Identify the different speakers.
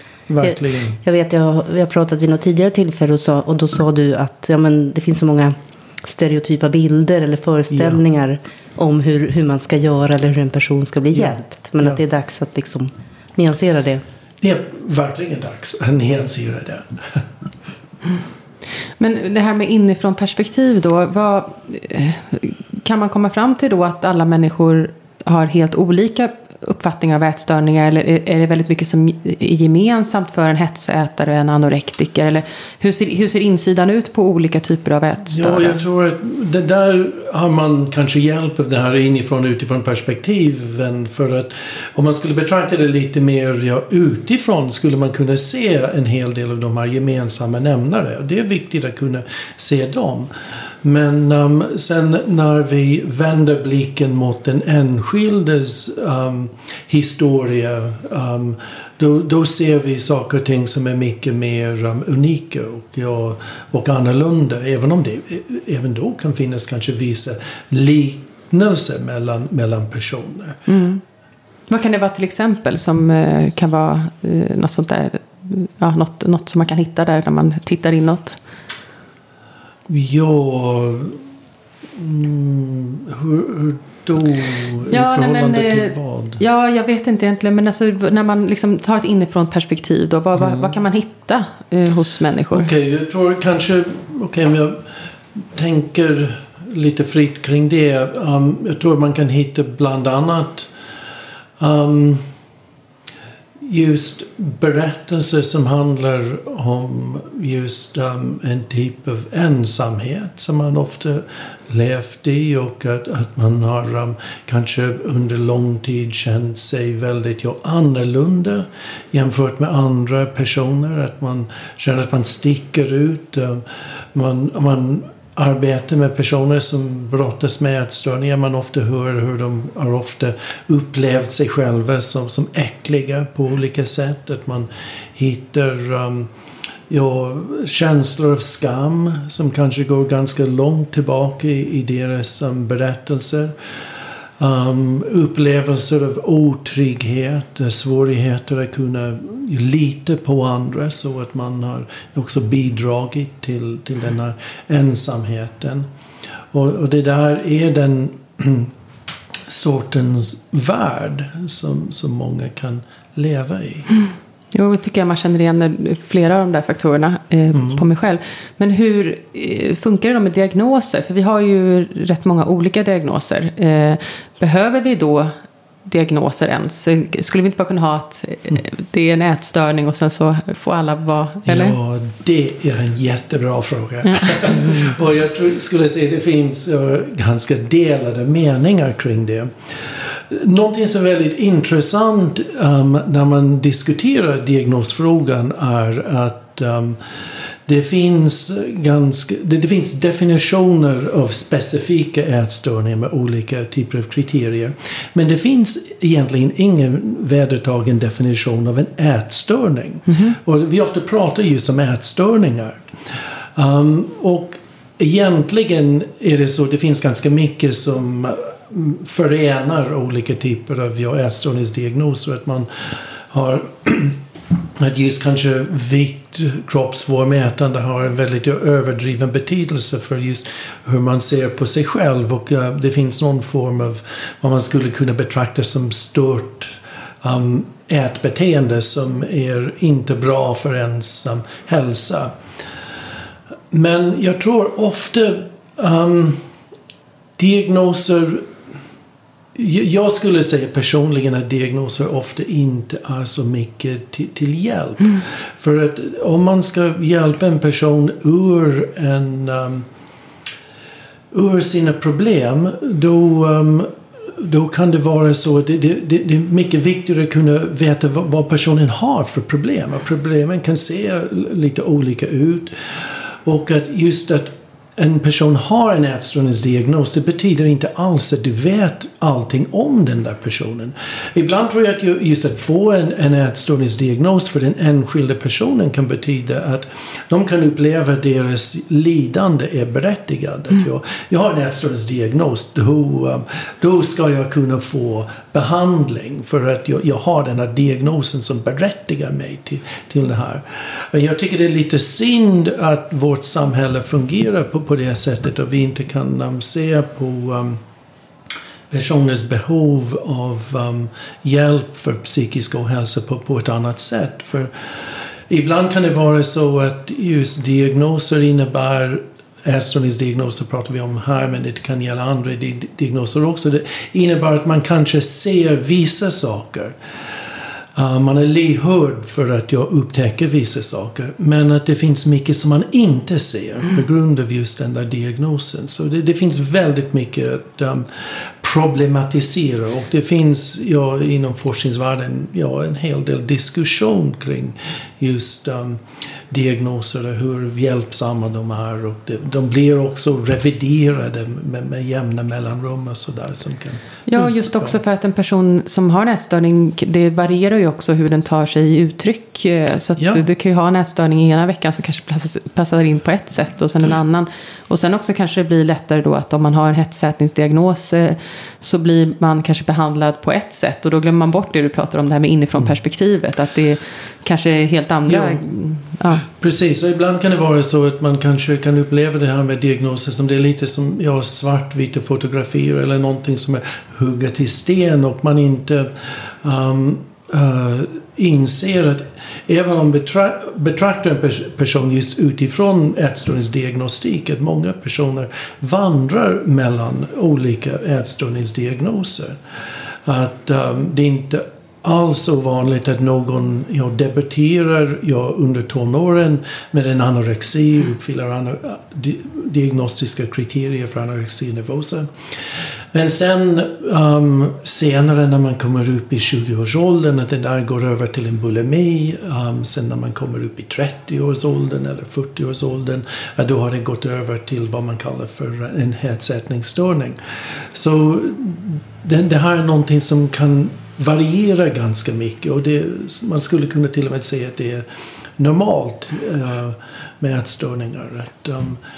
Speaker 1: Verkligen. Jag,
Speaker 2: jag vet, jag, vi har pratat vid något tidigare tillfälle och, sa, och då sa du att ja, men det finns så många stereotypa bilder eller föreställningar ja. om hur, hur man ska göra eller hur en person ska bli ja. hjälpt. Men ja. att det är dags att liksom nyansera det.
Speaker 1: Det är verkligen dags att nyansera det.
Speaker 3: Men det här med inifrån perspektiv då. Vad, eh, kan man komma fram till då att alla människor har helt olika uppfattningar av ätstörningar? Eller är det väldigt mycket som är gemensamt för en hetsätare och en anorektiker? Eller hur ser, hur ser insidan ut på olika typer av ätstörningar?
Speaker 1: Ja, jag tror att det där har man kanske hjälp av det här inifrån och utifrån perspektiven. För att om man skulle betrakta det lite mer ja, utifrån skulle man kunna se en hel del av de här gemensamma nämnare. Det är viktigt att kunna se dem. Men um, sen när vi vänder blicken mot den enskildes um, historia um, då, då ser vi saker och ting som är mycket mer um, unika och, ja, och annorlunda. Även om det även då kan finnas kanske vissa liknelser mellan, mellan personer.
Speaker 3: Mm. Vad kan det vara till exempel som uh, kan vara uh, något sånt där, ja, något, något som man kan hitta där när man tittar inåt?
Speaker 1: Ja... Mm, hur, hur då? I
Speaker 3: Ja, nej, men,
Speaker 1: förhållande
Speaker 3: eh,
Speaker 1: till vad?
Speaker 3: Ja, jag vet inte egentligen. Men alltså, när man liksom tar ett inifrån perspektiv, då, vad, vad, vad kan man hitta eh, hos människor?
Speaker 1: Okej, jag tror kanske... Okej, om jag tänker lite fritt kring det. Um, jag tror man kan hitta bland annat um, just berättelser som handlar om just um, en typ av ensamhet som man ofta levt i och att, att man har um, kanske under lång tid känt sig väldigt ja, annorlunda jämfört med andra personer. Att man känner att man sticker ut. Um, man, man arbete med personer som brottas med ätstörningar. Man ofta hör hur de har ofta upplevt sig själva som, som äckliga på olika sätt. Att man hittar um, ja, känslor av skam som kanske går ganska långt tillbaka i, i deras um, berättelser. Ehm, um, upplevelser av otrygghet, eh, svårigheter att kunna lita på andra så att man har också bidragit till, till den här ensamheten. Och, och det där är den sortens värld som, som många kan leva i. Mm.
Speaker 3: Jo, det tycker jag man känner igen flera av de där faktorerna eh, på mig själv. Men hur eh, funkar det då med diagnoser? För vi har ju rätt många olika diagnoser. Eh, behöver vi då diagnoser ens? Skulle vi inte bara kunna ha att eh, det är en ätstörning och sen så får alla vara, eller?
Speaker 1: Ja, det är en jättebra fråga. och jag skulle säga att det finns uh, ganska delade meningar kring det. Någonting som är väldigt intressant um, när man diskuterar diagnosfrågan är att um, det finns, ganska, det, det finns definitioner av specifika ätstörningar med olika typer av kriterier. Men det finns egentligen ingen vedertagen definition av en ätstörning. Och vi ofta pratar just om ätstörningar. Um, och egentligen är det så, det finns ganska mycket som förenar olika typer av ja, ätstörningsdiagnoser. Att man har att just kanske vikt, kroppsform, ätande har en väldigt överdriven betydelse för just hur man ser på sig själv. Och uh, det finns någon form av vad man skulle kunna betrakta som stört um, ätbeteende som är inte bra för ens um, hälsa. Men jag tror ofta um, diagnoser jag skulle säga personligen att diagnoser ofta inte är så mycket till, till hjälp. Mm. För att om man ska hjälpa en person ur, en, um, ur sina problem då, um, då kan det vara så att det, det, det, är mycket viktigare att kunna veta vad, vad personen har för problem. Och problemen kan se lite olika ut. Och att just att en person har en ätstörningsdiagnos det betyder inte alls att du vet allting om den där personen. Ibland tror jag att just att få en, en ätstörningsdiagnos för den enskilda personen kan betyda att de kan uppleva att deras lidande är berättigat. Mm. Jag, jag har en ätstörningsdiagnos, då, då ska jag kunna få behandling för att jag, jag har den här diagnosen som berättigar mig till, till det här. Jag tycker det är lite synd att vårt samhälle fungerar på, på det sättet och vi inte kan um, se på um, personers behov av um, hjälp för psykisk ohälsa på, på ett annat sätt. För ibland kan det vara så att just diagnoser innebär ätstörningsdiagnoser pratar vi om här men det kan gälla andra diagnoser också. Det innebär att man kanske ser vissa saker. Man är lyhörd för att jag upptäcker vissa saker. Men att det finns mycket som man inte ser mm. på grund av just den där diagnosen. Så det, det finns väldigt mycket um, problematisera. Och det finns ja, inom forskningsvärlden ja, en hel del diskussion kring just um, diagnoser och hur hjälpsamma de är. Och det, de blir också reviderade med, med jämna mellanrum och sådär. Kan,
Speaker 3: ja, just också för att en person som har en ätstörning, det varierar ju också hur den tar sig i uttryck. Så att ja. du kan ju ha en ätstörning i ena veckan som kanske passar in på ett sätt och sen en annan. Och sen också kanske det blir lättare då att om man har en hetsätningsdiagnos så blir man kanske behandlad på ett sätt. Och då glömmer man bort det du pratar om, det här med inifrån perspektivet. Att det kanske är helt andra...
Speaker 1: Ja.
Speaker 3: Ja.
Speaker 1: Precis, och ibland kan det vara så att man kanske kan uppleva det här med diagnoser som det är lite som ja, svartvita fotografier eller någonting som är hugget i sten och man inte um, uh, inser att även om betra betraktar en pers person just utifrån ätstörningsdiagnostik att många personer vandrar mellan olika ätstörningsdiagnoser. Att um, det inte alls ovanligt att någon ja, debuterar ja, under tonåren med en anorexi, uppfyller ana, di, diagnostiska kriterier för anorexi nervosa. Men sen um, senare när man kommer upp i 20-årsåldern att det där går över till en bulimi. Um, sen när man kommer upp i 30-årsåldern eller 40-årsåldern då har det gått över till vad man kallar för en hetsätningsstörning. Så det, det här är någonting som kan variera ganska mycket och det, man skulle kunna till och med säga att det är normalt uh, med ätstörningar. Att, um,